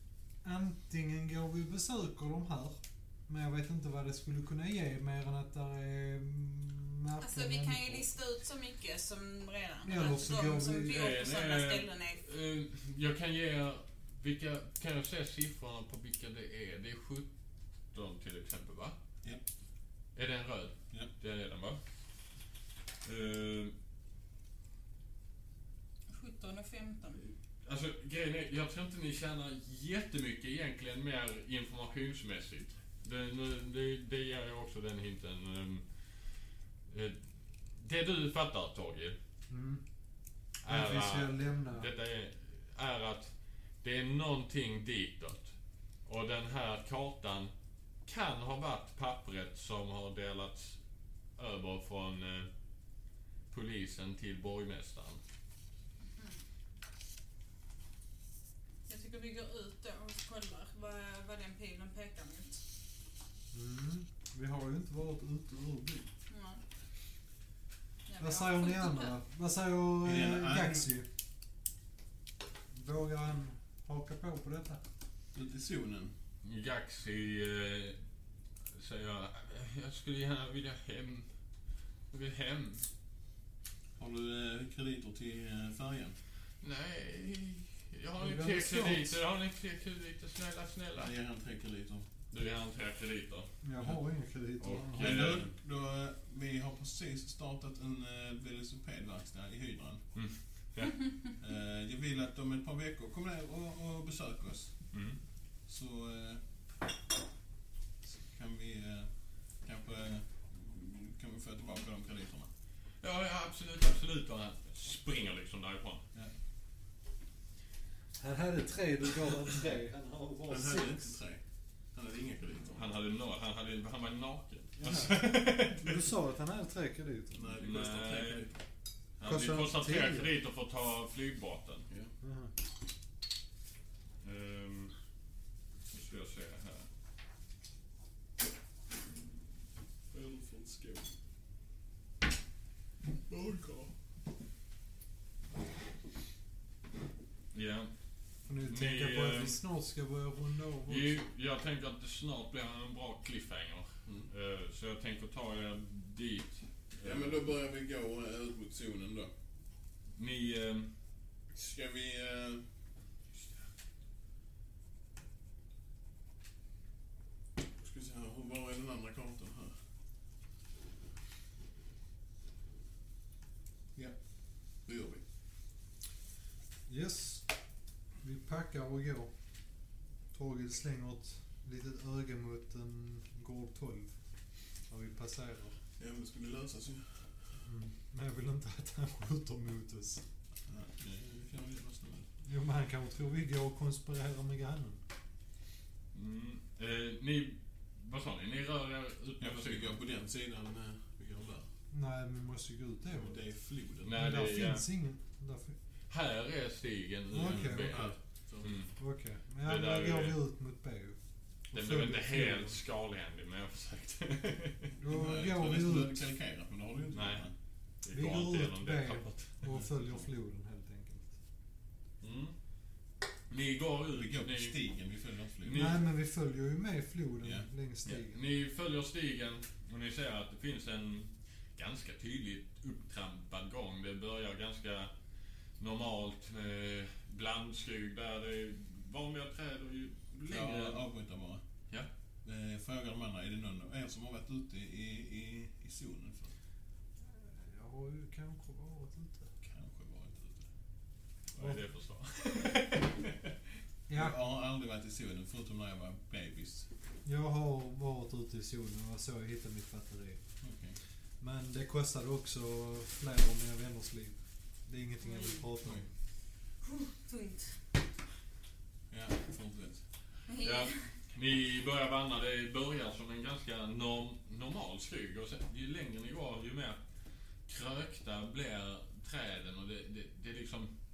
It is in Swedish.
antingen går vi och besöker de här, men jag vet inte vad det skulle kunna ge mer än att där är mm, märkliga Alltså vi kan ju människor. lista ut så mycket som redan Ja, och att så de går som vi- bor på sådana Eh, nej. ställen är... eh, jag kan ge er, vilka, kan jag säga siffrorna på vilka det är? Det är 17 till exempel va? Ja. Är det en röd? Ja. Det är den va? Eh, 17 och 15. Alltså grejen är, jag tror inte ni tjänar jättemycket egentligen mer informationsmässigt. Det, nu- det, det ger jag också den hinten. ehm, eh, Det du fattar Torgil, Mm. är, Men vi ska att- lämna. detta är, är att det är någonting ditåt. Och den här kartan kan ha varit pappret som har delats över från eh, polisen till borgmästaren. Jag tycker vi går ut då och kollar vad, vad den pilen pekar mot. Mm. Vi har ju inte varit ute ur byn. Ja. Ja, vi har Vad säger ni skjutit andra? här. Vad säger Är det en eh, annan- Gaxi? Vågar han haka på på detta? Ut i zonen. Jaxi eh, säger jag, jag skulle gärna vilja hem. Jag vill hem. Har du eh, krediter till eh, färjan? Nej, jag har Men inte vem tre är smart? krediter. Jag har inte tre krediter. Snälla, snälla. Jag ger han tre krediter. Du ger han tre krediter. Jag har inga krediter. Och, Men eh, du, då, eh, vi har precis startat en eh, velocipedverkstad i Hydran. Mm. Ja. Eh, jag vill att om ett par veckor kommer ner och, och besök oss. Mm. Så, eh, så kan vi eh, kanske eh, kan vi få tillbaka de krediterna. Ja, ja, absolut, absolut. Och han springer liksom därifrån. Han hade tre, du gav honom tre. Han har bara Han hade inte tre. Han hade inga krediter. Han, hade no, han, hade, han var naken. Du sa att han hade tre krediter. Nej, det kostar tre Nej. krediter. Han hade Kostar kostar tre tio. krediter för att ta flygbåten. Ja. Jaha. Ehm, nu ska jag se här. Öl från skål. Burkar. Ja. Får ni tänka Ni, på eh, att vi snart ska börja runda av också. Jo, jag tänker att det snart blir en bra cliffhanger. Mm. Eh, Så jag tänker ta er dit. Ja men då börjar vi gå eh, ut mot zonen då. Ni... eh, Ska vi... eh, Ska vi se här, hur- var är den andra kartan här? Ja. Det gör vi. Yes. Vi packar och går. Torgil slänger ett litet öga mot en gård 12. När vi passerar. Ja men det skulle lösas ju. Men jag vill inte att han skjuter mot oss. Ja, det kan vi lösa nu. Jo men han kanske tror vi går och konspirerar med grannen. Mm, eh, ni... Vad sa ni? Ni rör er ut Ja mot fast vi går cykeln? på den sidan. eh, Vi går där. Nej men vi måste ju gå ut då. Men Det är floden. Nej, men där det är- finns ingen. Där fin- Här är stigen ut Okej. mot B. Här. Så. Mm. Okej. Men ja, Det där där går är- vi ut mot B. Den blev inte helt skalhändig, men jag försökte. Då Nej, jag går tror vi nästan du hade ut kalkerat, men det har du ju inte Nej. gjort, va? Vi Det går går inte ut genom det där. tappet. och följer floden helt enkelt. Mm. Ni går Vi ut. går på Ni, stigen, vi följer inte floden. Ni- Nej men vi följer ju med floden Ja. längs ja, stigen. ni följer stigen och ni ser att det finns en ganska tydligt upptrampad gång. Det börjar ganska normalt eh, blandskog där det är vanliga träd och ju längre... Jag avbryter bara. Ja. Eh, frågar de andra, är det någon er som har varit ute i, i, i zonen för? Jag har ju kanske varit ute. Kanske varit ute. Vad är det för svar? Jag Ja, har aldrig varit i zonen förutom när jag var babys. jag har varit ute i solen. Det var så jag hittade mitt batteri. Okej. Men det kostade också flera av mina vänners liv. Det är ingenting jag vill prata om. Oj. Tungt. Ja, fortsätt. Ja, ni börjar vandra. Det börjar som en ganska norm, normal skog och sen, ju längre ni går ju mer krökta blir träden och det, det, det är liksom